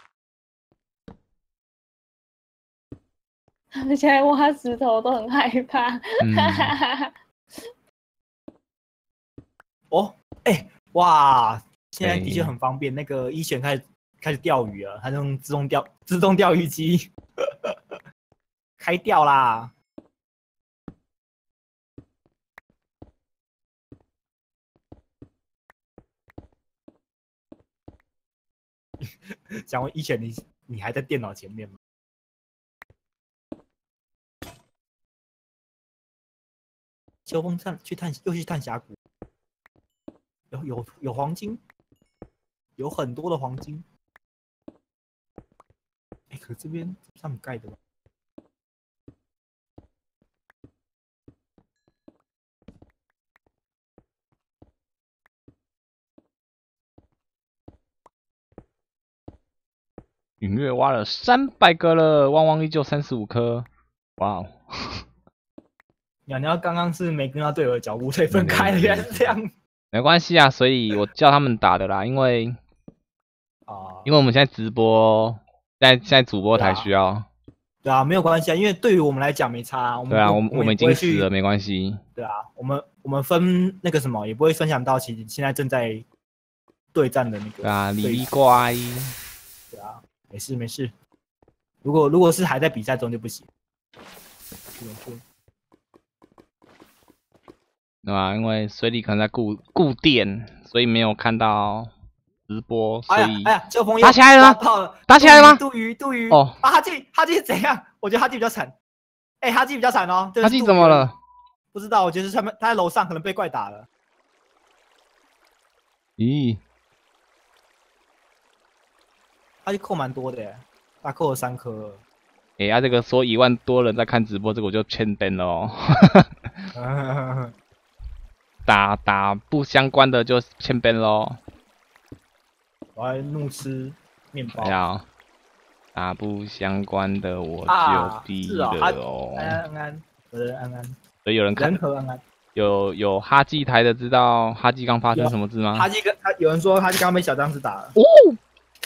他 们现在挖石头都很害怕。嗯，哦，哎、哇，现在哎的确很方便。那个一选开始开始钓鱼了，他用自动钓自动钓鱼机 开钓啦。想问以前，你你还在电脑前面吗？秋风探去探又去探峡谷，有有有黄金，有很多的黄金。哎、可这边上面盖的？允月挖了三百个了，汪汪依旧三十五颗，哇哦！鸟鸟刚刚是没跟到队友的脚步，所以分开了，原来是这样 没关系啊，所以我叫他们打的啦，因为啊。因为我们现在直播，现在现在主播台需要，对啊，没有关系啊，因为对于我们来讲没差、啊。我们对啊，我们我们已经死了，。没关系。对啊，我们我们分那个什么，也不会分享到其实现在正在对战的那个。对啊，对李乖，对啊，没事没事。如果如果是还在比赛中就不行。对吧？因为水里可能在顾顾店，所以没有看到直播，所以哎呀哎呀，秋风又打起来了吗了，打起来了吗杜鱼杜鱼哦啊，哈基哈基是怎样？我觉得哈基比较惨。哎、哈基比较惨哦。这他是杜鱼记怎么了？？不知道，我觉得是他们他在楼上可能被怪打了。咦，他就扣蛮多的耶，他扣了三颗。哎呀，这个说一万多人在看直播，这个我就欠灯了哦。打打不相关的就欠灯喽。我还怒吃面包哎。呀，打不相关的我啊就低是哦他了哦。安安安安，我的安安，所以有人看仁和安安。有有哈基台的知道哈基刚发生什么事吗？哈基跟他有人说哈基刚刚被小僵尸打了，